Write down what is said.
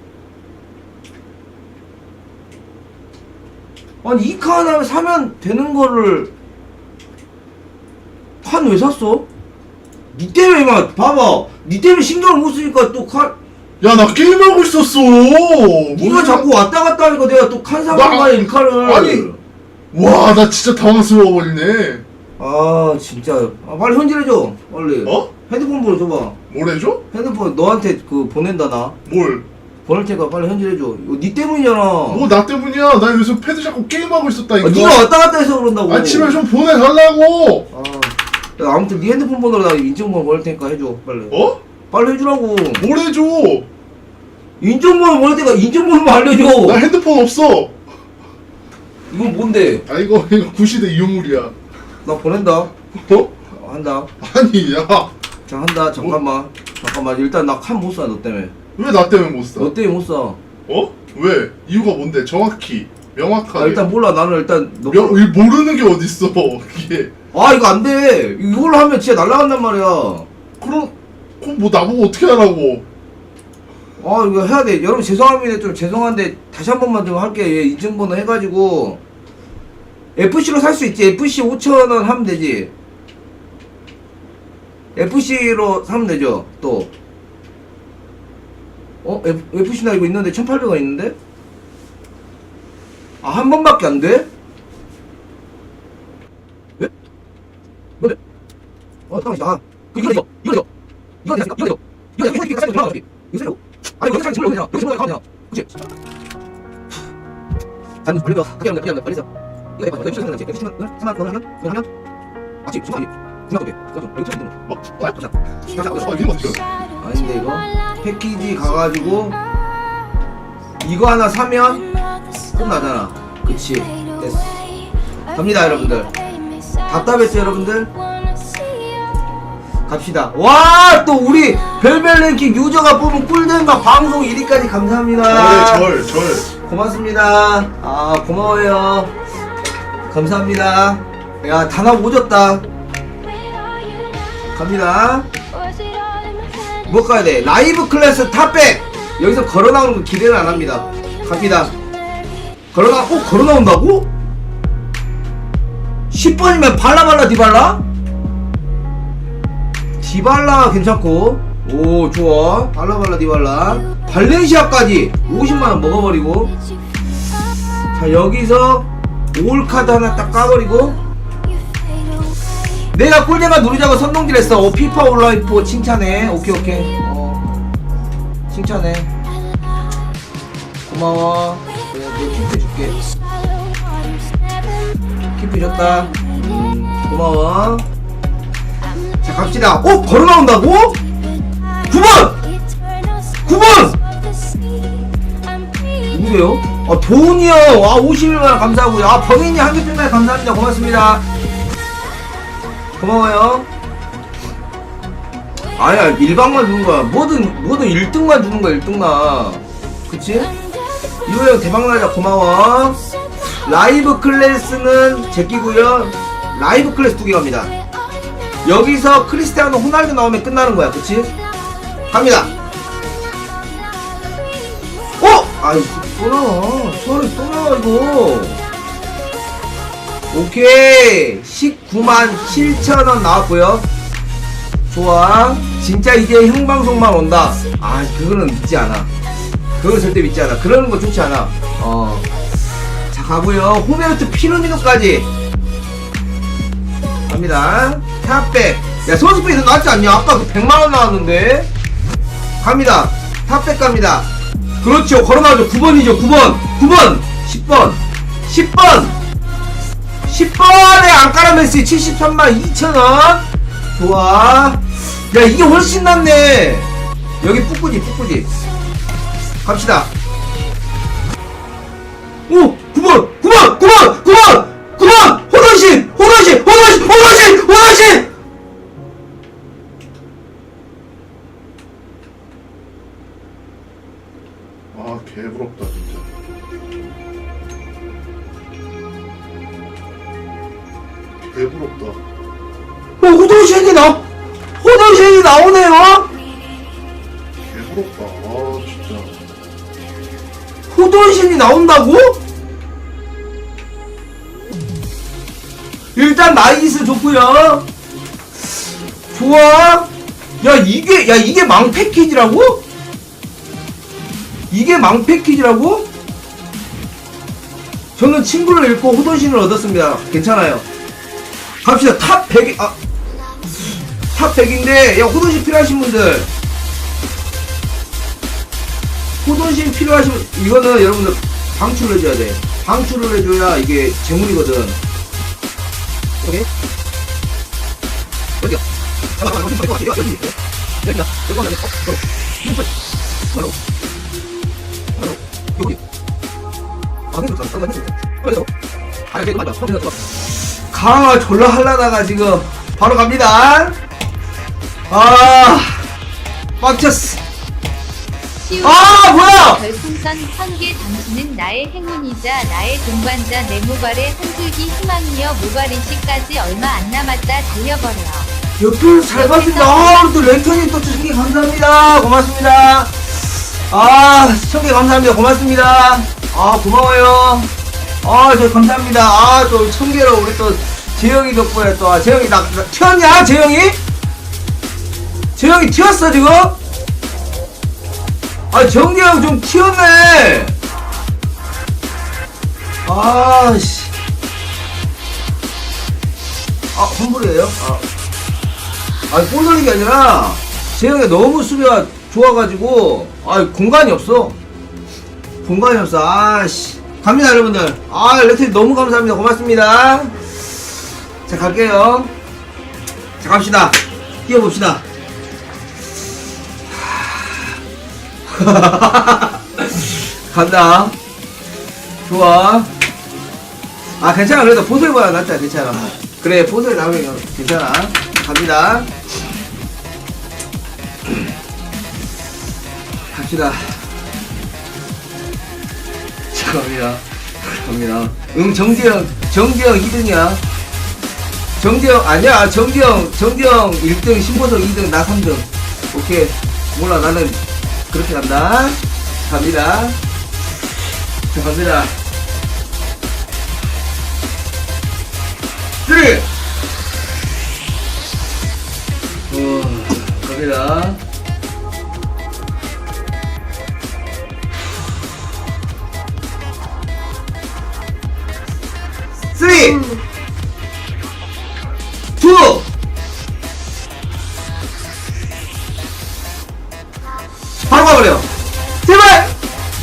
아니 이카 하나 사면 되는 거를 칸 왜 샀어? 니 때문에 막 봐봐. 니 때문에 신경을 못 쓰니까 또 칸 야, 나 게임하고 있었어! 뭐야? 자꾸 왔다 갔다 하니까 내가 또 칸 사는 나- 칸을 아니. 와, 나 진짜 당황스러워 버리네. 아 진짜 아, 빨리 현질해줘 빨리 어? 핸드폰 번호 줘봐 뭘 해줘? 핸드폰 너한테 그 보낸다 나 뭘? 보낼 테니까 빨리 현질해줘 이거 니 때문이잖아 뭐, 나 때문이야. 나 여기서 패드 잡고 게임하고 있었다니까. 아, 니가 왔다 갔다 해서 그런다고 아침에 좀 보내달라고! 아, 야, 아무튼 네 핸드폰 번호로 나 인증번호 보낼 테니까 해줘 빨리 어? 빨리 해주라고 뭘 해줘? 인증번호 보낼 인증번호 알려줘 나 핸드폰 없어! 이건 뭔데 아, 이거, 이거 구시대 이용물이야. 나 보낸다 어? 한다 아니, 야. 자 한다 잠깐만 잠깐만 일단 나 칸못쏴너 때문에 왜나 때문에 못 써? 너 때문에 못 쏴. 어? 왜? 이유가 뭔데? 정확히. 명확하게. 아 일단 몰라 나는 일단 너 명, 이 모르는 게 어딨어, 이게. 아 이거 안 돼 이걸로 하면 진짜 날라간단 말이야 그럼, 그럼 뭐 나보고 어떻게 하라고? 아 이거 해야 돼 여러분 죄송합니다 좀 죄송한데 다시 한 번만 좀 할게 얘 인증번호 해가지고 FC로 살 수 있지 FC 5천 원 하면 되지 FC로 사면 되죠 또 어? F, FC 나 이거 있는데 1800원 있는데? 아 한 번밖에 안 돼? 왜? 뭔데? 어 잠깐만 아 이거 이거 이거 이거 이거 이거 이거 이거 이거 이거 이거 이거 이거 이거 이거 이거 이거 아니 여기 사람 질러 그냥 여기 질러 가면 그냥 그치? 잔 벌리고 하게 하면 그냥 벌리자. 이거 해봐 이거 시간 이렇게 치면 응? 하나 더 하면? 더 하면? 아치 중간이 중간 어깨 그거 좀 여기 치면 어? 어? 자. 자, 자, 어, 이거 어떻게 아닌데 이거? 패키지 가가지고 이거 하나 사면 끝나잖아. 그치? 됐어. 갑니다 여러분들. 답답했죠 여러분들 갑시다. 와 또 우리 별별 랭킹 유저가 뽑은 꿀잼과 방송 1위까지 감사합니다. 절, 절, 절. 고맙습니다. 아 고마워요. 감사합니다. 야 단합 오졌다. 갑니다. 뭐 가야 돼? 라이브 클래스 탑백. 여기서 걸어 나오는 거 기대는 안 합니다. 갑니다. 걸어 나 어? 걸어 나온다고? 10번이면 발라발라 디발라? 디발라 괜찮고? 오 좋아. 발라발라 디발라. 발렌시아까지 50만원 먹어버리고. 자 여기서 올 카드 하나 딱 까버리고. 내가 꿀잼만 누르자고 선동질 했어. 오 피파 온라이프 칭찬해. 오케이 오케이. 어. 칭찬해. 고마워. 내가 너 킵해 줄게. 킵해 줬다. 음, 고마워. 자 갑시다 어? 걸어 나온다고? 9번! 9번! 누구세요? 아 형! 아 51만원 감사하고요 아 범인이 한개평날 감사합니다 고맙습니다 고마워요 아니야 일방만 주는 거야 뭐든 뭐든 1등만 주는 거야 1등만 그치? 이호 형 대박나자 고마워 라이브 클래스는 제끼고요 라이브 클래스 두 개 갑니다 여기서 크리스티아노 호날두 나오면 끝나는 거야 그치? 갑니다. 어? 아이 또 나와. 수아레스 또 나와 이거. 오케이. 19만 7천원 나왔고요. 좋아. 진짜 이제 형방송만 온다. 아 그거는 믿지 않아. 그건 절대 믿지 않아. 그러는 거 좋지 않아. 어자 가고요. 호메르트 피르미노까지 갑니다. 탑백. 야 선수페이서 나왔지 않냐? 아까 그 100만원 나왔는데. 갑니다. 탑백 갑니다. 그렇죠. 걸어나오죠. 9번이죠. 9번. 9번. 10번. 10번. 10번에 안까라 메시 73만 2천원. 좋아. 야 이게 훨씬 낫네. 여기 뿌꾸지 뿌꾸지. 갑시다. 오 9번. 9번. 9번 9번 개부럽다, 진짜. 개부럽다. 어 호돈신이 나 호돈신이 나오네요 개부럽다. 아, 진짜. 호돈신이 나온다고? 일단 나이스 좋고요 좋아 야 이게 야 이게 망 패키지라고? 이게 망 패키지라고? 저는 친구를 잃고 호돈신을 얻었습니다 괜찮아요 갑시다 탑 100이 아, 탑 100인데 야 호돈신 필요하신 분들 호돈신 필요하신 분 이거는 여러분들 방출을 해줘야 돼 방출을 해줘야 이게 재물이거든 오케이 어디야 잠깐만 여기 여기 여기 여기 여기다 여기 하나 바로 바로 여기 아 근데 잠깐만 그래서 아 이게 맞아 강화 졸라 할라다가 지금 바로 갑니다 아 빡쳤어 아, 뭐야! 별풍선 1000개 당신은 나의 행운이자 나의 동반자 내 모발의 한 줄기 희망이여 모발이식까지 얼마 안 남았다 달려버려 옆을 잘 봤습니다. 아, 또 랜턴이 또 시청해 감사합니다. 고맙습니다. 아, 시청해 감사합니다. 고맙습니다. 아, 고마워요. 아, 저 감사합니다. 아, 또 청개로 우리 또 재영이 덕분에 또, 아, 재영이 나, 나 튀었냐? 재영이? 재영이 튀었어, 지금? 아, 정기 형좀 튀었네. 아, 씨. 아, 환불이에요? 아. 아니 볼 돌린 게 아니라 재영이 너무 수비가 좋아가지고 아 공간이 없어 공간이 없어. 아씨. 갑니다, 여러분들. 아, 레트 너무 감사합니다. 고맙습니다. 자, 갈게요. 자, 갑시다. 뛰어봅시다. 간다. 좋아. 아, 괜찮아. 그래도 보슬보다 낫잖아. 괜찮아. 그래, 보슬 나오면 괜찮아. 갑니다. 갑시다. 자, 갑니다. 갑니다. 응, 정지영, 정지영 2등이야. 정지영, 아니야. 정지영, 정지영 1등, 신보석 2등, 나 3등. 오케이. 몰라, 나는 그렇게 간다. 갑니다. 자, 갑니다. 3! 어, 갑니다. 쓰리 투 바로 가버려. 제발!